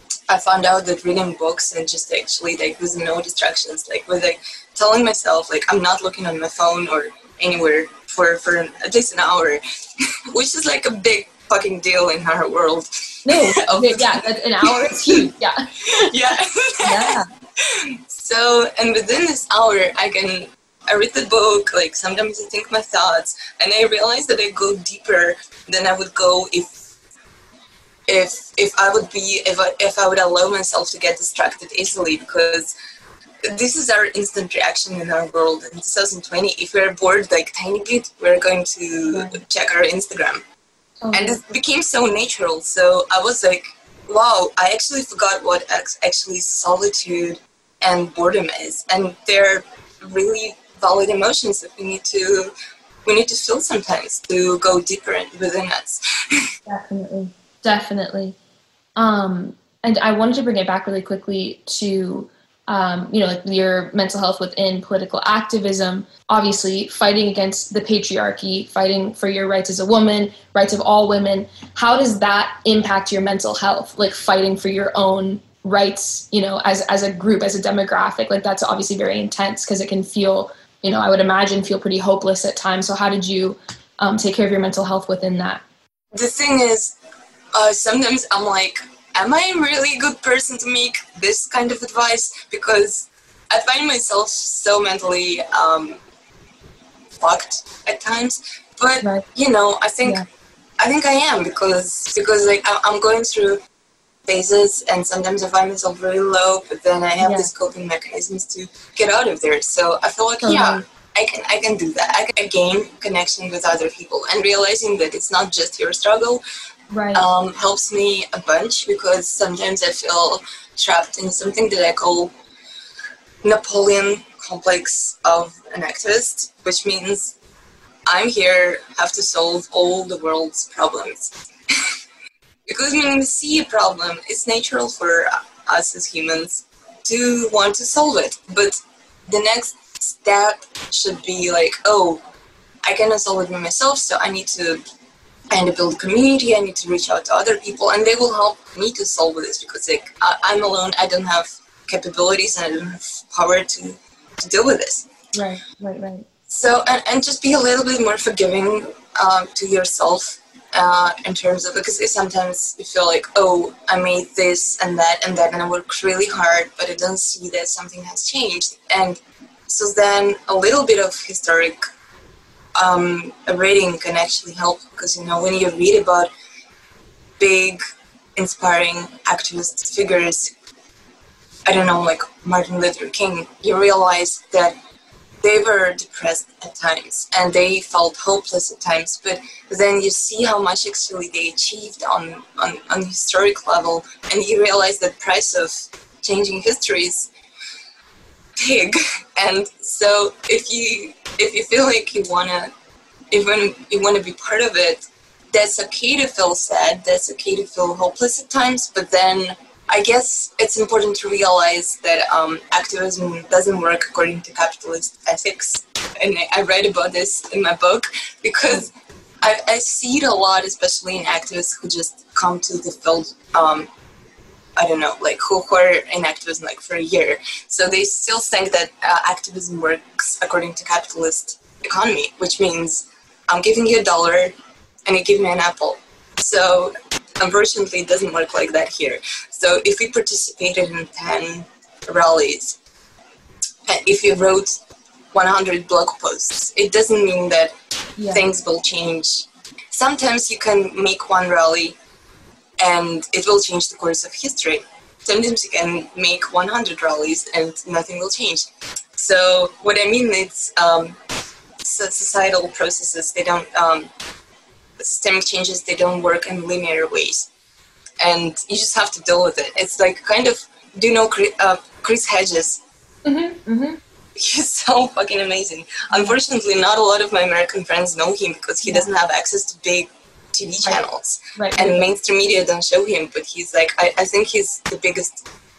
I found out that reading books and just actually like with no distractions, like with like telling myself like I'm not looking on my phone or anywhere for for at least an hour, which is like a big fucking deal in our world. no, okay, yeah, an hour is huge. Yeah, Yeah. yeah, So, and within this hour, I can I read the book. Like sometimes I think my thoughts, and I realize that I go deeper than I would go if if if I would be if I, if I would allow myself to get distracted easily because this is our instant reaction in our world. In 2020 if we're bored like tiny bit we're going to check our instagram. Oh, and it became so natural. So I was like, wow, I actually forgot what actually solitude and boredom is, and they're really valid emotions that we need to we need to feel sometimes to go deeper within us. definitely, definitely. Um, and I wanted to bring it back really quickly to, um, you know, like your mental health within political activism. Obviously, fighting against the patriarchy, fighting for your rights as a woman, rights of all women. How does that impact your mental health? Like fighting for your own rights, you know, as as a group, as a demographic. Like that's obviously very intense because it can feel, you know, I would imagine feel pretty hopeless at times. So how did you um, take care of your mental health within that? The thing is, uh, sometimes I'm like, am I a really good person to make this kind of advice? Because I find myself so mentally um, fucked at times. But Right. you know, I think Yeah. I think I am because because like I'm going through phases, and sometimes I find myself really low, but then I have Yeah. these coping mechanisms to get out of there. So I feel like Totally. yeah. I can I can do that. I can gain connection with other people and realizing that it's not just your struggle Right. um, helps me a bunch because sometimes I feel trapped in something that I call Napoleon complex of an activist, which means I'm here, have to solve all the world's problems. because when we see a problem, it's natural for us as humans to want to solve it. But the next step should be like, oh, I cannot solve it by myself, so I need to I need to build community. I need to reach out to other people, and they will help me to solve this because like I, I'm alone. I don't have capabilities and I don't have power to to deal with this. Right, right, right. So and, and just be a little bit more forgiving um, to yourself uh, in terms of because sometimes you feel like oh I made this and that and that and I worked really hard, but I don't see that something has changed. And so then a little bit of historic um, reading can actually help because you know when you read about big inspiring activist figures i don't know like martin luther king you realize that they were depressed at times and they felt hopeless at times but then you see how much actually they achieved on on, on historic level and you realize that price of changing history is and so if you if you feel like you wanna if when you want to be part of it that's okay to feel sad that's okay to feel hopeless at times but then i guess it's important to realize that um, activism doesn't work according to capitalist ethics. And I- i write about this in my book because I, I see it a lot especially in activists who just come to the field um, I don't know, like who, are in activism like for a year. So they still think that uh, activism works according to capitalist economy, which means I'm giving you a dollar and you give me an apple. So unfortunately, it doesn't work like that here. So if we participated in 10 rallies, and if you wrote 100 blog posts, it doesn't mean that Yeah. things will change. Sometimes you can make one rally and it will change the course of history. Sometimes you can make 100 rallies and nothing will change. So what I mean is um, societal processes, they don't, um, systemic changes, they don't work in linear ways. And you just have to deal with it. It's like kind of, do you know Chris, uh, Chris Hedges? Mm-hmm, mm-hmm. He's so fucking amazing. Unfortunately, not a lot of my American friends know him because he Yeah. doesn't have access to big TV channels. Right. and mainstream media don't show him but he's like I, I think he's the biggest